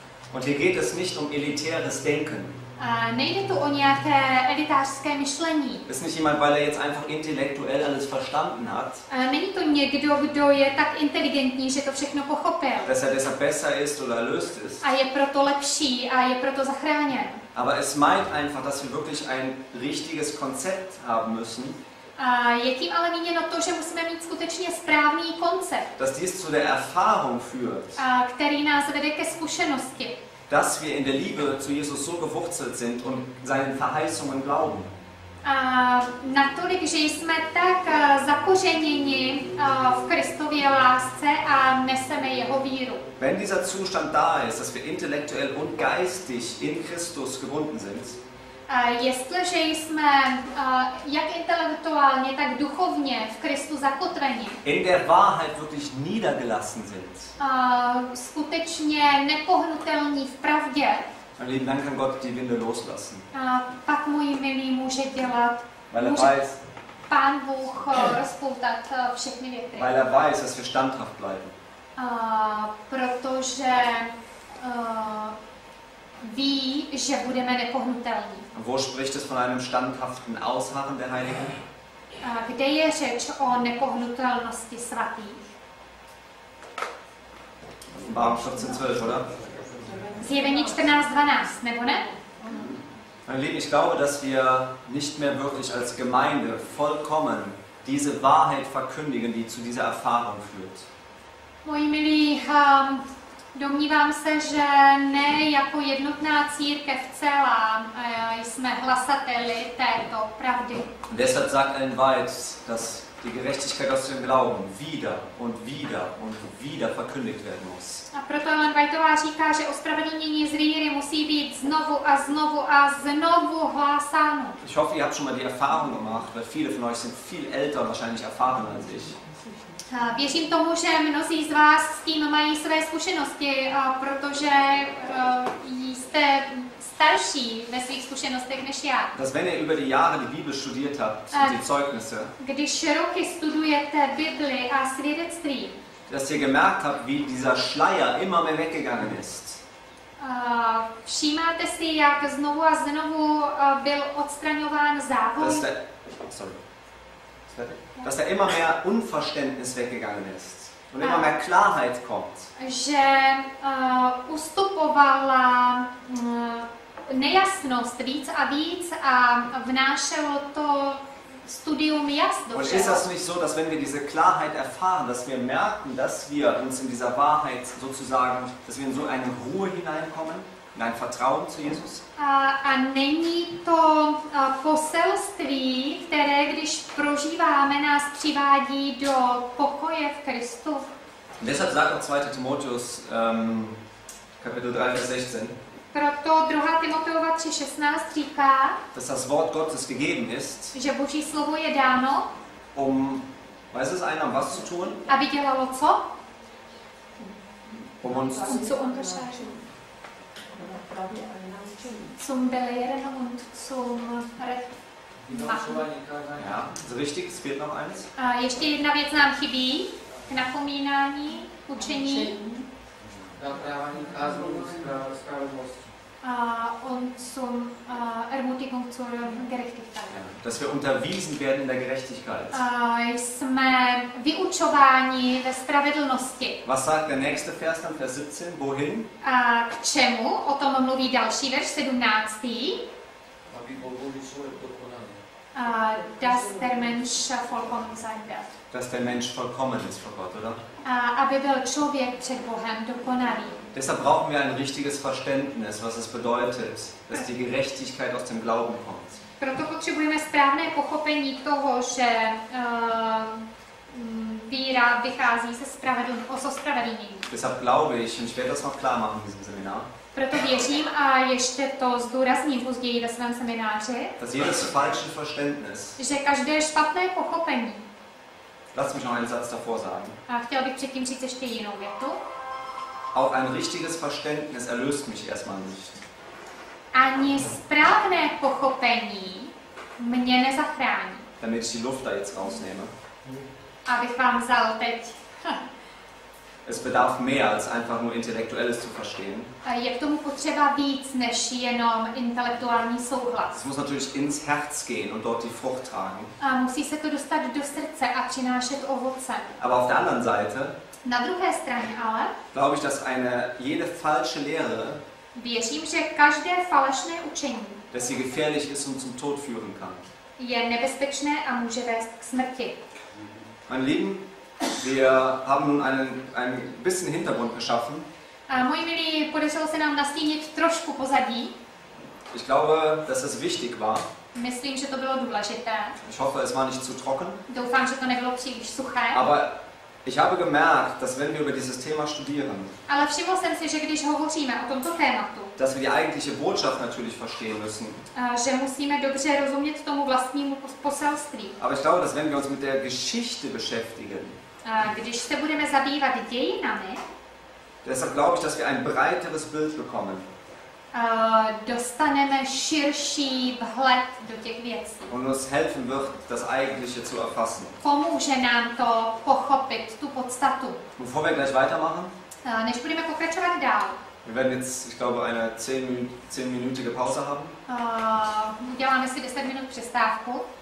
und hier geht es nicht um elitäres Denken. A nejde tu o nějaké elitářské myšlení. Ist nicht jemand, weil er jetzt einfach intellektuell alles verstanden hat, A není to někdo, kdo je tak inteligentní, že to všechno pochopil. dass er deshalb besser ist oder erlöst ist. A je proto lepší a je proto zachráněn. Aber es meint einfach, dass wir wirklich ein richtiges Konzept haben müssen, je tím ale míněno to, že musíme mít skutečně správný koncept, dass dies zu der Erfahrung führt, a který nás vede ke zkušenosti. dass wir in der Liebe zu Jesus so gewurzelt sind und seinen Verheißungen glauben. A natolik, že jsme tak a, zakořeněni a, v Kristově lásce a neseme jeho víru. Wenn dieser Zustand da ist, dass wir intellektuell und geistig in Christus gebunden sind, jestliže jsme jak intelektuálně, tak duchovně v Kristu zakotveni, in der Wahrheit wirklich niedergelassen sind, skutečně nepohnutelní v pravdě, mein Lieben, dann kann Gott die Winde loslassen. pak můj milý může dělat, Weil er může weiß, Pán Bůh a, rozpoutat a, všechny věty. weil er weiß, dass wir standhaft bleiben. Protože a, ví, že budeme nepohnutelní. Wo spricht es von einem standhaften Ausharren der Heiligen? Kde je řeč o nepohnutelnosti svatých? Offenbarung 14,12, oder? Zjevení 14.12, nebo ne? Meine Lieben, ich glaube, dass wir nicht mehr wirklich als Gemeinde vollkommen diese Wahrheit verkündigen, die zu dieser Erfahrung führt. Moji milí, um, domnívám se, že ne jako jednotná církev celá uh, jsme hlasateli této pravdy. Deshalb sagt Ellen White, dass die Gerechtigkeit aus dem Glauben wieder und wieder und wieder verkündigt werden muss. A proto Ellen Whiteová říká, že ospravedlnění z víry musí být znovu a znovu a znovu hlásáno. Ich hoffe, ihr habt schon mal die Erfahrung gemacht, weil viele von euch sind viel älter und wahrscheinlich erfahrener als ich. Věřím tomu, že mnozí z vás s tím mají své zkušenosti, a protože uh, jste starší ve svých zkušenostech než já. Dass wenn ihr über die Jahre die Bibel studiert habt, Ah. die Zeugnisse, Když roky studujete Bibli a svědectví, dass ihr gemerkt habt, wie dieser Schleier immer mehr weggegangen ist. a všímáte si, jak znovu a znovu a, byl odstraňován Dass závoj, sorry. Dass da immer mehr Unverständnis weggegangen ist und immer mehr Klarheit kommt. že uh, ustupovala uh, nejasnost víc a víc a vnášelo to studium jas do Und ist das nicht so, dass wenn wir diese Klarheit erfahren, dass wir merken, dass wir uns in dieser Wahrheit sozusagen, dass wir in so eine Ruhe hineinkommen, in ein Vertrauen zu Jesus? A, a není to a, poselství, které když prožíváme, nás přivádí do pokoje v Kristu. Deshalb sagt auch 2. Timotheus, ähm, Kapitel 3, Vers 16, Proto 2. Timoteova 3.16 říká, dass das Wort Gottes gegeben ist, že Boží slovo je dáno, um, weiß es einer, um was zu tun? aby dělalo co? Um uns Und zu unterscheiden. Naučení. Zum Belehren und zum kázání. Ja, so richtig, es fehlt noch eins. A ještě jedna věc nám chybí k napomínání, učení. Naprávání kázní správ- spravedlnosti. Und zum Ermutigung zur Gerechtigkeit. Dass wir unterwiesen werden in der Gerechtigkeit. Jsme vyučováni ve spravedlnosti. Was sagt der nächste Vers dann, Vers 17? Wohin? K čemu? O tom mluví další verš 17. Aby bol Boží človek dokonalý. A das der Mensch vollkommen sein wird. Dass der Mensch vollkommen ist vor Gott, oder? A aby byl člověk před Bohem dokonalý. Deshalb brauchen wir ein richtiges Verständnis, was es bedeutet, dass die Gerechtigkeit aus dem Glauben kommt. Proto potřebujeme správné pochopení toho, že uh, víra vychází ze spravedlnění. Deshalb glaube ich, und ich werde das noch klar machen in diesem Seminar, Proto věřím a ještě to zdůrazním později ve svém semináři, dass jedes falsche Verständnis, že každé špatné pochopení, lass mich noch einen Satz davor sagen, a chtěl bych předtím říct ještě jinou větu, auch ein richtiges Verständnis erlöst mich erstmal nicht. ani správné pochopení mě nezachrání. Damit ich die Luft da jetzt rausnehme. Abych vám vzal teď. Es bedarf mehr als einfach nur Intellektuelles zu verstehen. Je k tomu potřeba víc než jenom intelektuální souhlas. Es muss natürlich ins Herz gehen und dort die Frucht tragen. A musí se to dostat do srdce a přinášet ovoce. Aber auf der anderen Seite Na druhé straně ale glaube ich, dass eine jede falsche Lehre, věřím, že každé falešné učení dass sie gefährlich ist und zum Tod führen kann. je nebezpečné a může vést k smrti. Meine Lieben, wir haben nun einen, ein bisschen Hintergrund geschaffen. A moji milí, podařilo se nám nastínit trošku pozadí. Ich glaube, dass es wichtig war. Myslím, že to bylo důležité. Ich hoffe, es war nicht zu trocken. Doufám, že to nebylo příliš suché. Aber ich habe gemerkt, dass wenn wir über dieses Thema studieren, Ale všiml jsem si, že když hovoříme o tomto tématu, dass wir die eigentliche Botschaft natürlich verstehen müssen. a že musíme dobře rozumět tomu vlastnímu pos- poselství. Aber ich glaube, dass wenn wir uns mit der Geschichte beschäftigen, A když se budeme zabývat dějinami, deshalb glaube ich, dass wir ein breiteres Bild bekommen dostaneme širší vhled do těch věcí. und uns helfen wird, das Eigentliche zu erfassen. Pomůže nám to pochopit, tu podstatu. Bevor wir gleich weitermachen, než budeme pokračovat dál, wir werden jetzt, ich glaube, eine 10 10-minütige Pause haben. uděláme si 10 minut přestávku